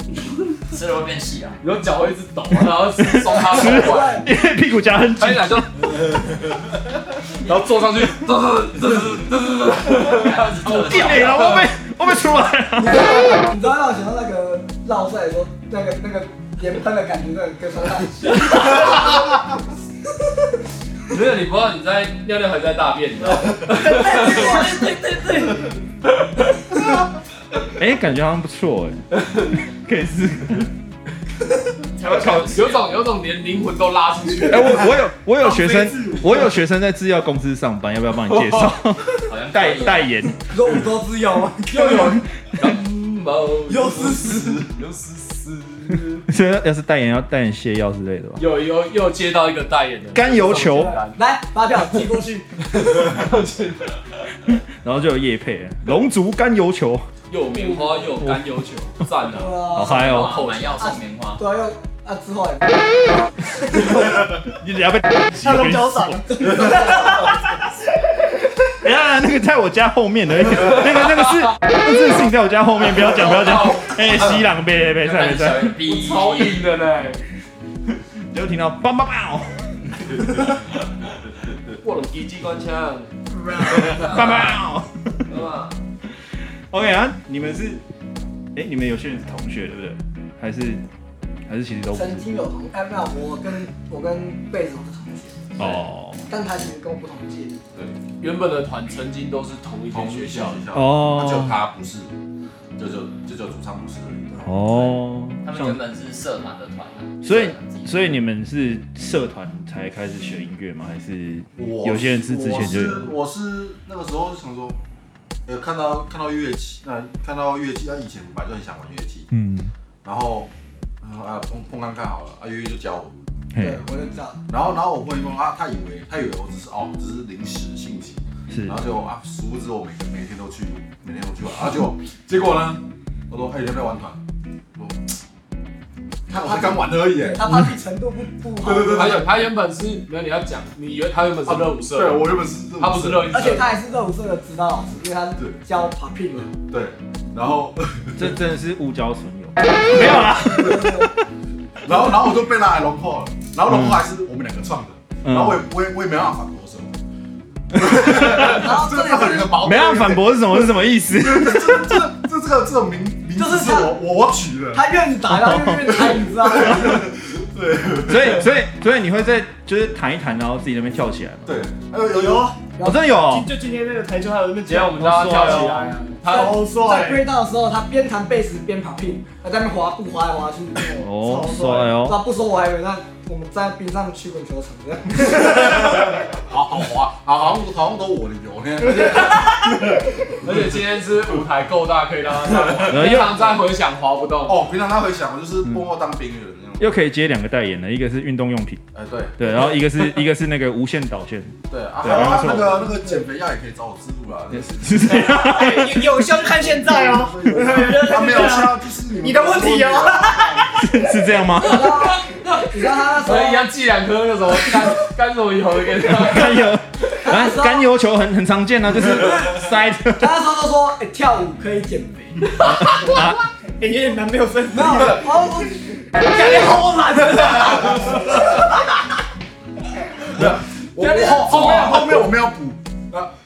吃了会变细啊。你说脚会一直抖，然后松他血管， 因为屁股夹很紧拍，起来就，然后坐上去，我哎进来了，我被我被出来了。你知道你知道让我想到那个绕赛的时候，那个那个盐喷的感觉，那个跟酸辣粉没有，你不知道你在尿尿还是在大便，你知道吗？哎、感觉好像不错哎、 可以试试看。 有种有种连灵魂都拉出去， 哎、我我有我有学生，我有学生在制药公司上班，要不要帮你介 绍好像代代言？你说五洲之友吗？又有感冒，又是屎，又是死，所以要是代言要代言泻药之类的吧？又又又接到一个代言的甘油球，来发票寄过去，然后就有叶配龙族甘油球，又有棉花又有甘油球，赞啊！好 哇，嗨还有哦！口买药送棉花，对啊，又啊之后也你等下被他龙角散 了，等下哎那个在我家后面的，那个那个是那这个事情在我家后面，不要讲不要讲。哎，西朗别别别，但别是小别，人逼，超硬的嘞，你就听到梆梆梆过了狙机关枪，梆梆。知道吗？ OK 啊，你们是，哎，你们有些人是同学对不对？还是还是其实都不是曾？经有同，哎没有，我跟我跟贝子同是同学，哦但他其实跟我不同届，原本的团曾经都是同一间学校，就哦他不是，就就就就主唱不是而已。哦，他们原本是社团的团啊，所以所以你们是社团才开始学音乐吗？还是我有些人是之前就我是我是那个时候想说，呃，看到看到乐器，那、看到乐器，他以前本来就很想玩乐器，嗯，然后，然后啊碰碰看看好了，啊月月就教我，嘿对，我就知道，然后然后我碰一碰啊，他以为他以为我只是哦只是临时兴起，是然后就啊殊不知我每个每天都去每天都去玩，然后就结果呢，我说哎你要不要玩团？我说看我才刚玩而已耶，欸他怕自己程度不不好，对对他原他原本是没有你要讲，你以为他原本是热舞社，啊对我原本是他不是热音 而且社，他还是热舞社的指导老师，因为他是对教 popping 的。对，然后 这真的是误交损友，嗯没有啦，然后然后我就被拉来龙炮了，然后龙炮还是我们两个创的，嗯然后我也我也我也没办法反驳什么，然后这这个很个很矛盾，没办法反驳是什么是什么意思？ 这这这这这个这种名名就是字是他我我我取的， 他越打然后越越抬，你知道吗？ 对所以所以所以你会在就是弹一弹，然后自己那边跳起来吗？对，哎有有有啊，我、真的有哦，就今天那个台球，还有那边今天我们大家跳起来啊，哦他超在帅， break 到的时候，他边弹贝斯边 popping，他在那边滑步滑来滑去。哦超帅帅哦，他不说我还以为那我们在冰上曲滚球场这样。 好好滑，好好像好像都我的油呢，而且今天是舞台够大，可以让他再然后玩。又平常在回响滑不动，哦，平常他会想我嗯就是默默当兵的人那样，又可以接两个代言了，一个是运动用品，哎对对，然后一个是一个是那个无线导线，对啊，对还有没他错那个那个减肥药也可以找我自啊助啦，是这样。有胸看现在哦，他没有笑就是们你的问题哦，是这样吗？你知道他那时所以哎你候，要寄两颗那个什么干干什么油给他，甘油啊，甘油球很很常见啊，就是塞着他那时候都说，哎，跳舞可以减肥。 啊，也有点蛮没有分没有，我感觉好难的，我我后后面后面我没有补，啊，